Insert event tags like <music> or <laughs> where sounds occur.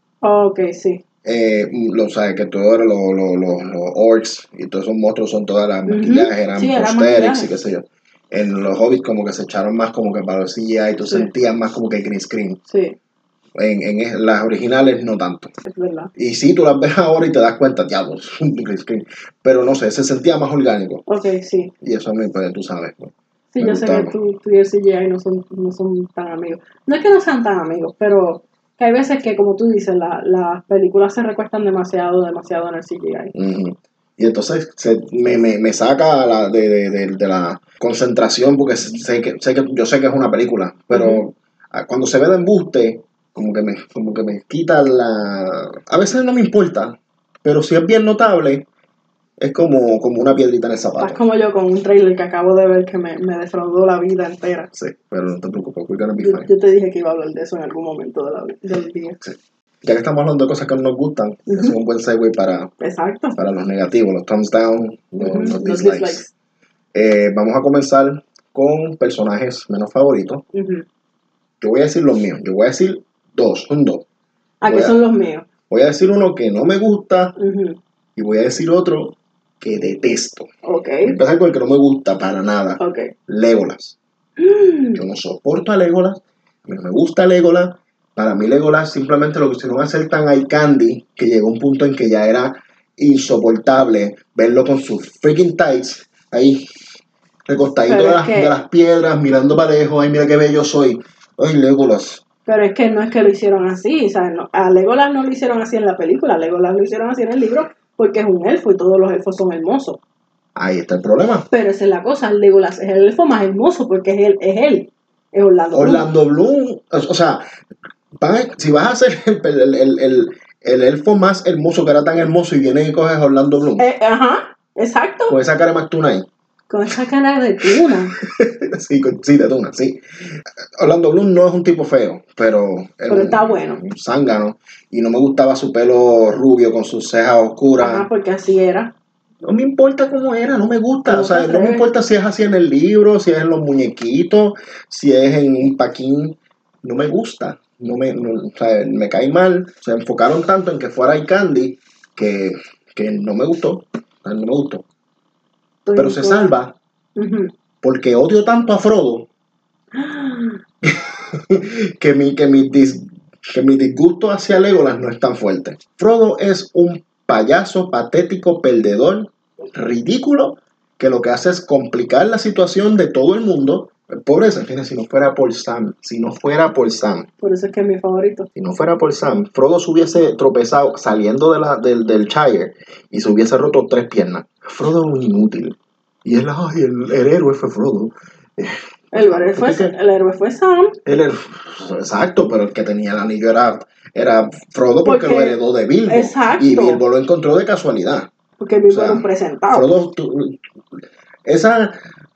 Ok, sí. Eh, lo sabes que todos los los- los- los orcs y todos esos monstruos son todas las Ujú. maquillajes, eran Sí, era prosthetics maquillaje. y qué sé yo. En los hobbits como que se echaron más como que para el CGI, tú Sí. sentías más como que green screen. Sí, En, en es- las originales no tanto. es verdad. Y sí, tú las ves ahora y te das cuenta, diablo, <laughs> es un green screen. Pero no sé, se sentía más orgánico. Ok, sí. Y eso a mí, pues tú sabes. pues. Sí, Me yo sé gustaba. que tú, tú y el CGI no son, no son tan amigos. No es que no sean tan amigos, pero que hay veces que, como tú dices, la- las películas se recuestan demasiado, demasiado en el CGI. Ujú. Y entonces se- me, me, me saca a la- de, de- de- de la concentración porque sé que, sé que yo sé que es una película, pero Ujú. a- cuando se ve de embuste, como que, me, como que me quita la... A veces no me importa, pero si es bien notable, es como, como una piedrita en el Estás zapato. como yo con un trailer que acabo de ver que me, me defraudó la vida entera. Sí, pero no te preocupes, we're gonna be Yo, fine. yo te dije que iba a hablar de eso en algún momento de la- del día. Ya que estamos hablando de cosas que no nos gustan, Ujú. es un buen segue para, Exacto. para los negativos, los thumbs down, los, Ujú, los los dislikes. dislikes. Eh, vamos a comenzar con personajes menos favoritos. Ujú. Yo voy a decir los míos. Yo voy a decir dos, un dos. Aquí Bueno. Ah, son los míos. Voy a decir uno que no me gusta Ujú. y voy a decir otro que detesto. Ok, Voy a empezar con el que no me gusta para nada. ok. Legolas. Mm, Yo no soporto a Legolas. A mí no me gusta Legolas. Para mí Legolas simplemente lo que hicieron hacer tan eye candy que llegó un punto en que ya era insoportable verlo con sus freaking tights ahí recostadito Pero de es las, que- de las piedras, mirando para lejos. Ay, mira qué bello soy. Ay, Legolas. Pero es que no es que lo hicieron así, o sea, no- a Legolas no lo hicieron así en la película, a Legolas lo hicieron así en el libro porque es un elfo y todos los elfos son hermosos. Ahí está el problema. Pero esa es la cosa, Legolas es el elfo más hermoso porque es él, es él, es Orlando. Bloom. Orlando Bloom, o o sea, van a- si vas a ser <laughs> el, el- el- el- el elfo más hermoso que era tan hermoso y vienes y coges a Orlando Bloom, Eh, ajá, exacto. con esa cara más tuna ahí. Con esa cara de cuna. <laughs> Sí, con- sí, de tuna, sí. Orlando Bloom no es un tipo feo, pero. era Pero un- está bueno. Un zángano. Y no me gustaba su pelo rubio con sus cejas oscuras. Ajá, porque así era. No me importa cómo era, no me gusta. No o sea, te no me atreves. importa si es así en el libro, si es en los muñequitos, si es en un paquín. No me gusta. No me, no- o sea, me cae mal. Se enfocaron tanto en que fuera el candy que, que no me gustó. O sea, No me gustó. Pues, Pero se pues, salva ujú. porque odio tanto a Frodo que mi, que mi, dis- que mi disgusto hacia Legolas no es tan fuerte. Frodo es un payaso patético, perdedor, ridículo, que lo que hace es complicar la situación de todo el mundo. Pobreza, fíjense, si no fuera por Sam, si no fuera por Sam, Por eso es que es mi favorito. si no fuera por Sam, Frodo se hubiese tropezado saliendo de la, del, del Shire y se hubiese roto tres piernas. Frodo es un inútil. Y él, ay, el, el héroe fue Frodo. El héroe fue, Pues, ¿Por qué? el héroe fue Sam. Él era- exacto, pero el que tenía el anillo era, era Frodo porque, Porque- lo heredó de Bilbo. exacto. Y Bilbo lo encontró de casualidad. Porque vivo O sea, era un presentado. Frodo, tu- esa,